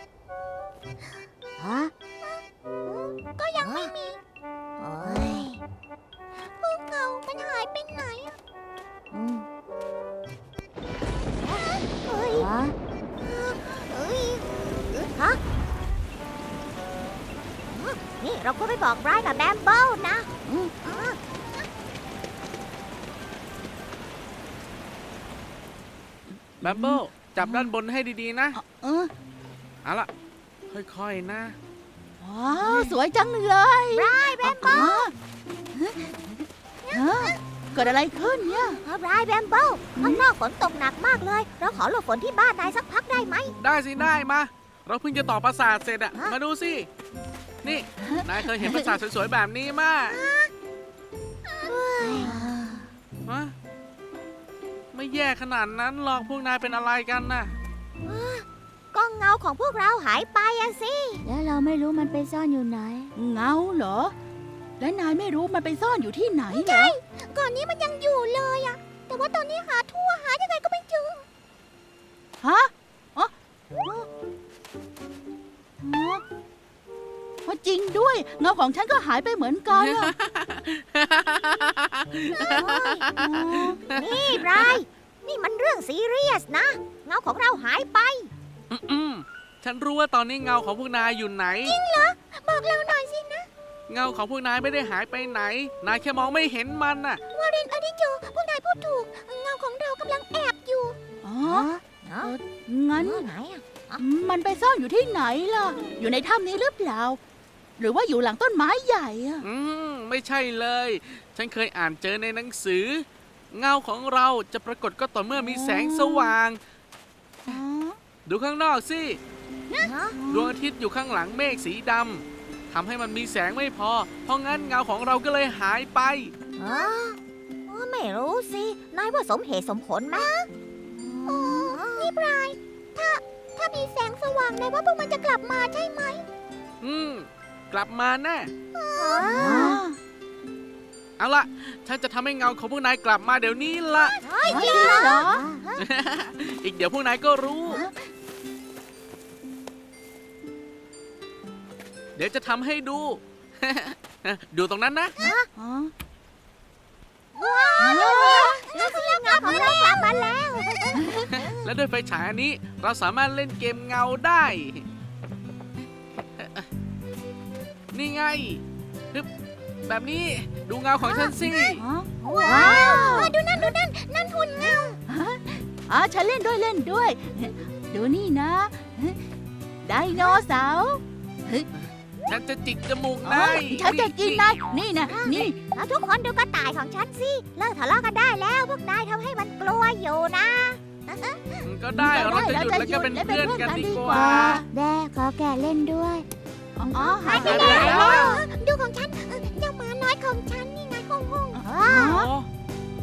บอกไบรท์กับแบมเบิลนะแบมเบิลจับด้านบนให้ดีๆนะ เออเอาล่ะค่อยๆนะ ว้าวสวยจังเลยไบรท์แบมเบิลฮะเกิดอะไรขึ้นเนี่ยไบรท์แบมเบิลข้างนอกฝนตกหนักมากเลย เราขอหลบฝนที่บ้านนายสักพักได้ไหม ได้สิได้มา เราเพิ่งจะต่อประสาทเสร็จอะฮะมาดูสิ นี่ นายเคยเห็นประสาทสวยๆแบบนี้มาฮะไม่แย่ขนาดนั้นหรอกพวกนายเป็นอะไรกันน่ะ ก็เงาของพวกเราหายไปอะสิ แล้วเราไม่รู้มันไปซ่อนอยู่ไหน เงาเหรอ และนายไม่รู้มันไปซ่อนอยู่ที่ไหนเหรอ ก่อนนี้มันยังอยู่เลยอะแต่ว่าตอนนี้หาทั่วหายังไงก็ไม่เจอ ฮะ ด้วย เงาของฉันก็หายไปเหมือนกันอะอ๋อนี่ไบรท์นี่มันเรื่องซีเรียสนะ เงาของเราหายไป อืมๆฉันรู้ว่าตอนนี้เงาของพวกนายอยู่ไหน บอกเราหน่อยสินะ เงาของพวกนายไม่ได้หายไปไหน นายแค่มองไม่เห็นมันน่ะ วาเรนอดิโจ พวกนายพูดถูก เงาของเรากำลังแอบอยู่อ๋อเนาะงั้น ไหนอะมันไปซ่อนอยู่ที่ไหนล่ะ อยู่ในถ้ำนี้หรือเปล่า หรือว่าอยู่หลังต้นไม้ใหญ่อะอืมไม่ใช่เลย ฉันเคยอ่านเจอในหนังสือ เงาของเราจะปรากฏก็ต่อเมื่อมีแสงสว่างอ๋อดูข้างนอกสิฮะดวงอาทิตย์อยู่ข้างหลังเมฆสีดำทำให้มันมีแสงไม่พอ เพราะงั้นเงาของเราก็เลยหายไป อ๋ออ๋อไม่รู้สิ นายว่าสมเหตุสมผลไหมอ๋อนี่บราย ถ้า ถ้ามีแสงสว่างนายว่าพวกมันจะกลับมาใช่ไหม อืม กลับมาแน่อ๋อเอาละฉันจะทำให้เงาของพวกนายกลับมาเดี๋ยวนี้ละเฮ้ยจริงเหรอ อีกเดี๋ยวพวกนายก็รู้ เดี๋ยวจะทำให้ดู ดูตรงนั้นนะอ๋อเงาของเรากลับมาแล้ว และด้วยไฟฉายอันนี้เราสามารถเล่นเกมเงาได้ นี่ไงฮึบแบบนี้ดูเงาของฉันสิอ๋อว้าวเออดูนั่นดูนั่นนั่นหุ่นเงาอ๋อฉันเล่นด้วยเล่นด้วย ดูนี่นะ ไดโนเสาร์ฉันจะจิกจมูกอ๋อนายฉันจะกินนายนี่นะนี่แล้วทุกคนดูกระต่ายของฉันสิ เลิกทะเลาะกันได้แล้วพวกนายทำให้มันกลัวอยู่นะมันก็ได้เราจะหยุดแล้วก็เป็นเพื่อนกันดีกว่าแด้ขอแกะเล่นด้วย อ๋อหายไปหายไปแล้แล้ววดูของฉันเออเจ้าหมาน้อยของฉันนี่ไงห้องห้องอ๋อโอ้